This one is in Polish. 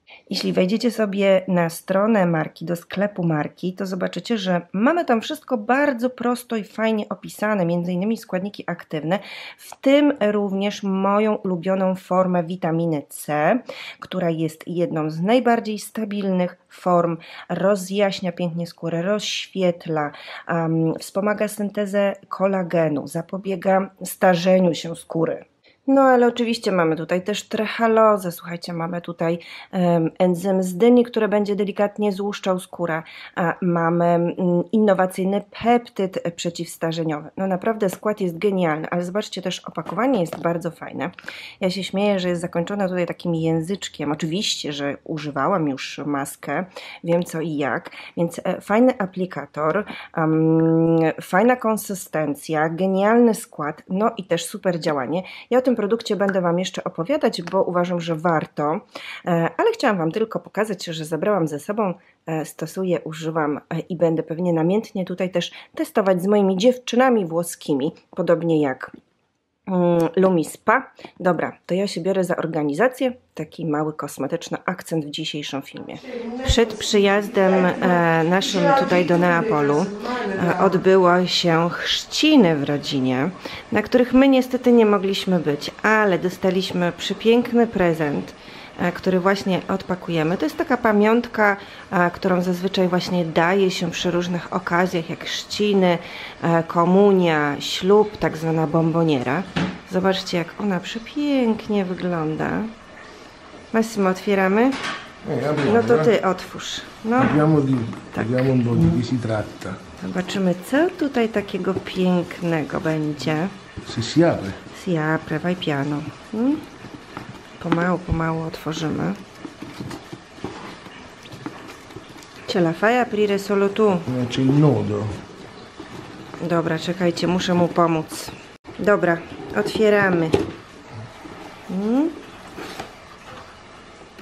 Jeśli wejdziecie sobie na stronę marki, do sklepu marki, to zobaczycie, że mamy tam wszystko bardzo prosto i fajnie opisane, między innymi składniki aktywne, w tym również moją ulubioną formę witaminy C, która jest jedną z najbardziej stabilnych form, rozjaśnia pięknie skórę, rozświetla, um, wspomaga syntezę kolagenu, zapobiega starzeniu się skóry. No ale oczywiście mamy tutaj też trechalozę, słuchajcie, mamy tutaj um, enzym z dyni, który będzie delikatnie złuszczał skórę, a mamy um, innowacyjny peptyd przeciwstarzeniowy. No naprawdę skład jest genialny, ale zobaczcie też opakowanie jest bardzo fajne. Ja się śmieję, że jest zakończone tutaj takim języczkiem. Oczywiście, że używałam już maskę, wiem co i jak, więc e, fajny aplikator, um, fajna konsystencja, genialny skład, no i też super działanie. Ja o tym produkcie będę Wam jeszcze opowiadać, bo uważam, że warto, e, ale chciałam Wam tylko pokazać, że zabrałam ze sobą, e, stosuję, używam e, i będę pewnie namiętnie tutaj też testować z moimi dziewczynami włoskimi, podobnie jak mm, Lumi Spa. Dobra, to ja się biorę za organizację. Taki mały kosmetyczny akcent w dzisiejszym filmie. Przed przyjazdem e, naszym tutaj do Neapolu e, odbyło się chrzciny w rodzinie, na których my niestety nie mogliśmy być, ale dostaliśmy przepiękny prezent który właśnie odpakujemy. To jest taka pamiątka, e, którą zazwyczaj właśnie daje się przy różnych okazjach, jak chrzciny, e, komunia, ślub, tak zwana bomboniera. Zobaczcie, jak ona przepięknie wygląda. Massimo, otwieramy? No to ty otwórz. No, di, Tak. vediamo un po' di che si tratta. zobaczymy, co tutaj takiego pięknego będzie. Se si apre. Si apre, vai piano. Mm? Pomału, pomału otworzymy. Ce la fai aprire solo tu? Il nodo. Dobra, czekajcie, muszę mu pomóc. Dobra, otwieramy. Mm?